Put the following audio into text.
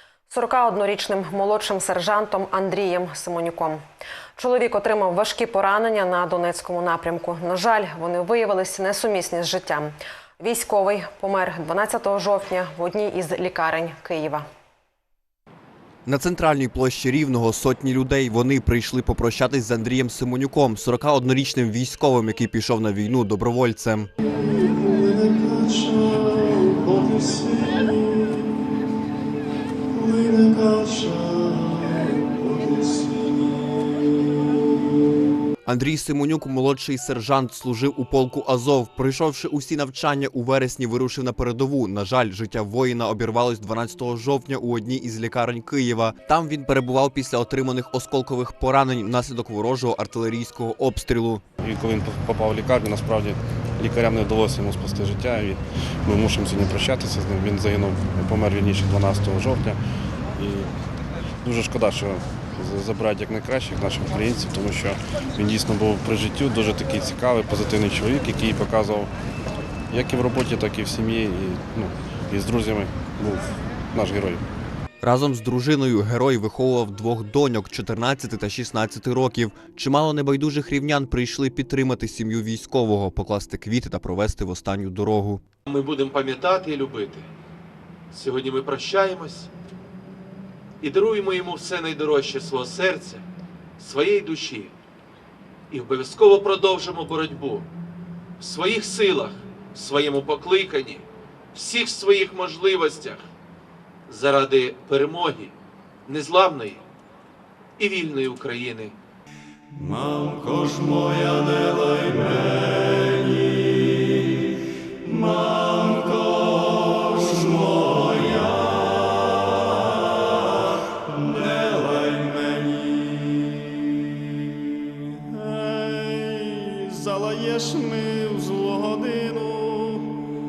41-річним молодшим сержантом Андрієм Симонюком. Чоловік отримав важкі поранення на Донецькому напрямку. На жаль, вони виявилися несумісні з життям. Військовий помер 12 жовтня в одній із лікарень Києва. На центральній площі Рівного сотні людей вони прийшли попрощатись з Андрієм Симонюком, 41-річним військовим, який пішов на війну добровольцем. Андрій Симонюк, молодший сержант, служив у полку Азов. Пройшовши усі навчання, у вересні вирушив на передову. На жаль, життя воїна обірвалось 12 жовтня у одній із лікарень Києва. Там він перебував після отриманих осколкових поранень внаслідок ворожого артилерійського обстрілу. І коли він попав в лікарню, насправді лікарям не вдалося йому спасти життя. І ми мусимо сьогодні прощатися з ним. Він загинув, помер вірніше 12 жовтня. І дуже шкода, що з- забирають як найкращих наших українців, тому що він дійсно був при життю дуже такий цікавий, позитивний чоловік, який показував як і в роботі, так і в сім'ї, і, ну, і з друзями був наш герой. Разом з дружиною герой виховував двох доньок 14 та 16 років. Чимало небайдужих рівнян прийшли підтримати сім'ю військового, покласти квіти та провести в останню дорогу. Ми будемо пам'ятати і любити. Сьогодні ми прощаємось і даруємо йому все найдорожче свого серця, своєї душі. І обов'язково продовжимо боротьбу в своїх силах, в своєму покликанні, всіх своїх можливостях заради перемоги незламної і вільної України. Мамко ж моя не лай мені, мамко ж моя, не лай мені. Ей, залаєш ми в злу годину,